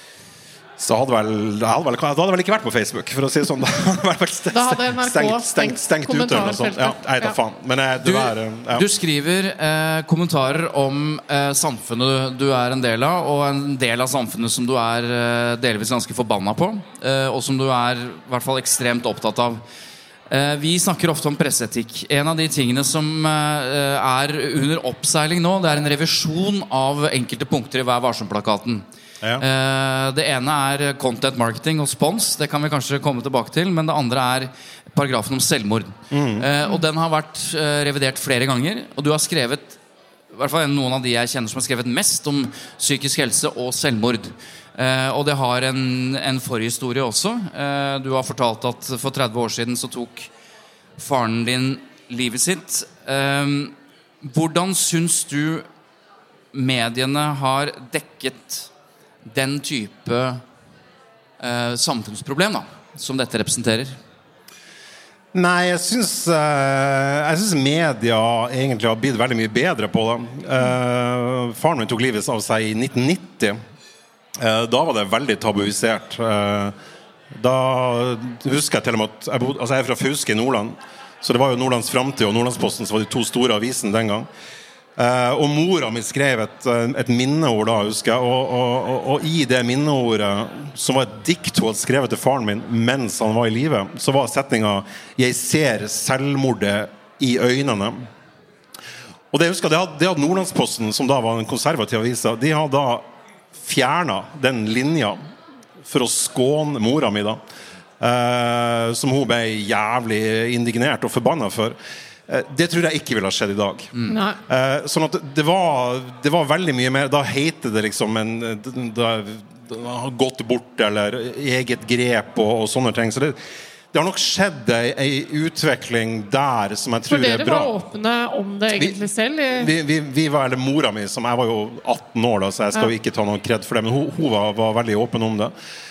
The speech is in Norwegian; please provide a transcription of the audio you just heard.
så hadde vel, jeg hadde vel, da hadde vel ikke vært på Facebook, for å si det sånn. Da hadde, jeg vel stengt, Da hadde NRK stengt, stengt, stengt ut eller noe sånt. Ja, jeg vet da Ja. faen. Men eh, Du, er, eh, ja. du skriver eh, kommentarer om eh, samfunnet du er en del av, og en del av samfunnet som du er eh, delvis ganske forbanna på, eh, og som du er i hvert fall ekstremt opptatt av. Eh, vi snakker ofte om presseetikk. En av de tingene som eh, er under oppseiling nå, det er en revisjon av enkelte punkter i Vær varsom-plakaten. Ja. Eh, Det ene er content marketing og spons. Det kan vi kanskje komme tilbake til. Men det andre er paragrafen om selvmord. Mm. Og den har vært revidert flere ganger. Og du har skrevet i hvert fall noen av de jeg kjenner som har skrevet mest om psykisk helse og selvmord. Eh, og det har en, en forhistorie også. Eh, du har fortalt at for 30 år siden så tok faren din livet sitt. Eh, hvordan syns du mediene har dekket den type eh, samfunnsproblem da, som dette representerer? Nei, jeg syns, eh, jeg syns media egentlig har blitt veldig mye bedre på det. Eh, faren min tok livet av seg i 1990. Eh, da var det veldig tabuisert. Da husker jeg til og med at jeg, bod, altså jeg er fra Fauske i Nordland. Så det var jo Nordlands Framtid og Nordlandsposten som var de to store avisene den gang. Eh, og mora mi skrev et, eh, et minneord da, husker jeg. Og, og, og, og i det minneordet, som var et dikt hun hadde skrevet til faren min mens han var i live, så var setninga 'Jeg ser selvmordet i øynene'. Og det, jeg husker, det hadde, det hadde Nordlandsposten, som da var en konservativ avis, de hadde da fjerna den linja for å skåne mora mi, da. Eh, som hun ble jævlig indignert og forbanna for. Eh, det tror jeg ikke ville ha skjedd i dag. Mm. Eh, sånn at det var, det var veldig mye mer Da heter det liksom en da, da har gått bort, eller eget grep og, og sånne ting. Så det, det har nok skjedd ei, ei utvikling der som jeg For tror er dere var åpne om det egentlig selv. Vi, vi, vi var, eller Mora mi, som jeg var jo 18 år, da, så jeg skal jo ikke ta noen kred for det, men hun, hun var, var veldig åpen om det.